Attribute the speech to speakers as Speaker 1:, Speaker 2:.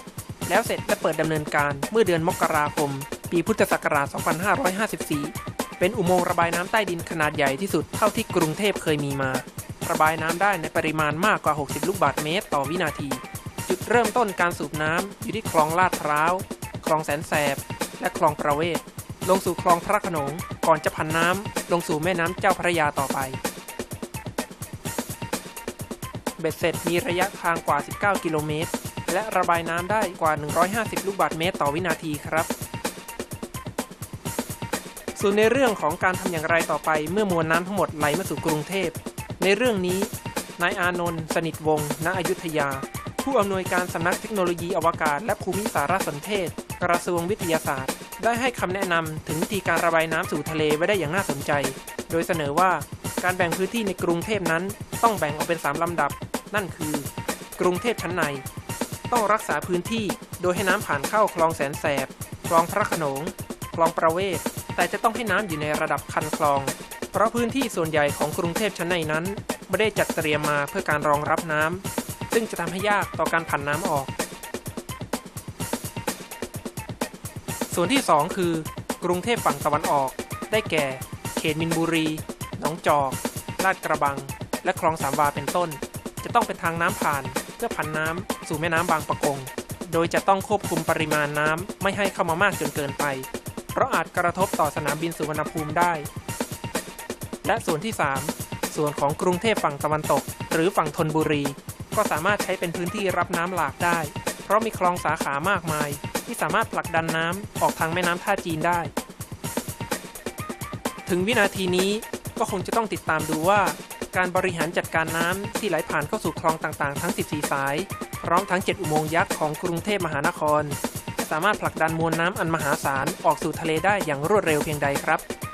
Speaker 1: แล้วเสร็จและเปิดดำเนินการเมื่อเดือนมกราคม ปีพุทธศักราช 2554 เป็นอุโมงค์ระบายน้ำใต้ดินขนาดใหญ่ที่สุดเท่าที่กรุงเทพเคยมีมา ระบายน้ำได้ในปริมาณมากกว่า 60 ลูกบาศก์เมตรต่อวินาที จุดเริ่มต้นการสูบน้ำอยู่ที่คลองลาดพร้าว คลองแสนแสบ และคลองประเวศลงสู่คลองพระขนงก่อนจะพันน้ำลงสู่แม่น้ำเจ้าพระยาต่อไป เบ็ดเสร็จมีระยะทางกว่า 19 กิโลเมตร และระบายน้ำได้กว่า 150 ลูกบาศก์เมตรต่อวินาทีครับส่วนในเรื่องของการทำอย่างไรต่อไปเมื่อมวลน้ำทั้งหมดไหลมาสู่กรุงเทพ ในเรื่องนี้ นายอานนท์สนิทวงศ์ณอยุธยา ผู้อำนวยการสำนักเทคโนโลยีอวกาศและภูมิสารสนเทศ กระทรวงวิทยาศาสตร์ ได้ให้คำแนะนำถึงวิธีการระบายน้ำสู่ทะเลไว้ได้อย่างน่าสนใจ โดยเสนอว่าการแบ่งพื้นที่ในกรุงเทพนั้นต้องแบ่งออกเป็น 3ลำดับ นั่นคือกรุงเทพชั้นใน ต้องรักษาพื้นที่โดยให้น้ำผ่านเข้าคลองแสนแสบ คลองพระขนง คลองประเวศ แต่จะต้องให้น้ำอยู่ในระดับคันคลอง เพราะพื้นที่ส่วนใหญ่ของกรุงเทพชั้นในนั้น ไม่ได้จัดเตรียมมาเพื่อการรองรับน้ำซึ่งจะทำให้ยากต่อการผันน้ำออก ส่วนที่ 2 คือกรุงเทพฝั่งตะวันออก ได้แก่ เขตมินบุรี หนองจอก ลาดกระบัง และคลองสามวาเป็นต้น จะต้องเป็นทางน้ำผ่าน เพื่อผันน้ำสู่แม่น้ำบางปะกง โดยจะต้องควบคุมปริมาณน้ำไม่ให้เข้ามามากจนเกินไป เพราะอาจกระทบต่อสนามบินสุวรรณภูมิได้ และส่วนที่ 3 ส่วนของกรุงเทพฝั่งตะวันตก หรือฝั่งธนบุรี ก็สามารถใช้เป็นพื้นที่รับน้ำหลากได้ เพราะมีคลองสาขามากมาย ที่สามารถผลักดันน้ำออกทางแม่น้ำท่าจีนได้ ถึงวินาทีนี้ก็คงจะต้องติดตามดูว่า การบริหารจัดการน้ำที่ไหลผ่านเข้าสู่คลองต่างๆ ทั้ง 14 สาย พร้อมทั้ง 7 อุโมงค์ยักษ์ของกรุงเทพมหานคร สามารถผลักดันมวลน้ำอันมหาศาลออกสู่ทะเลได้อย่างรวดเร็วเพียงใดครับ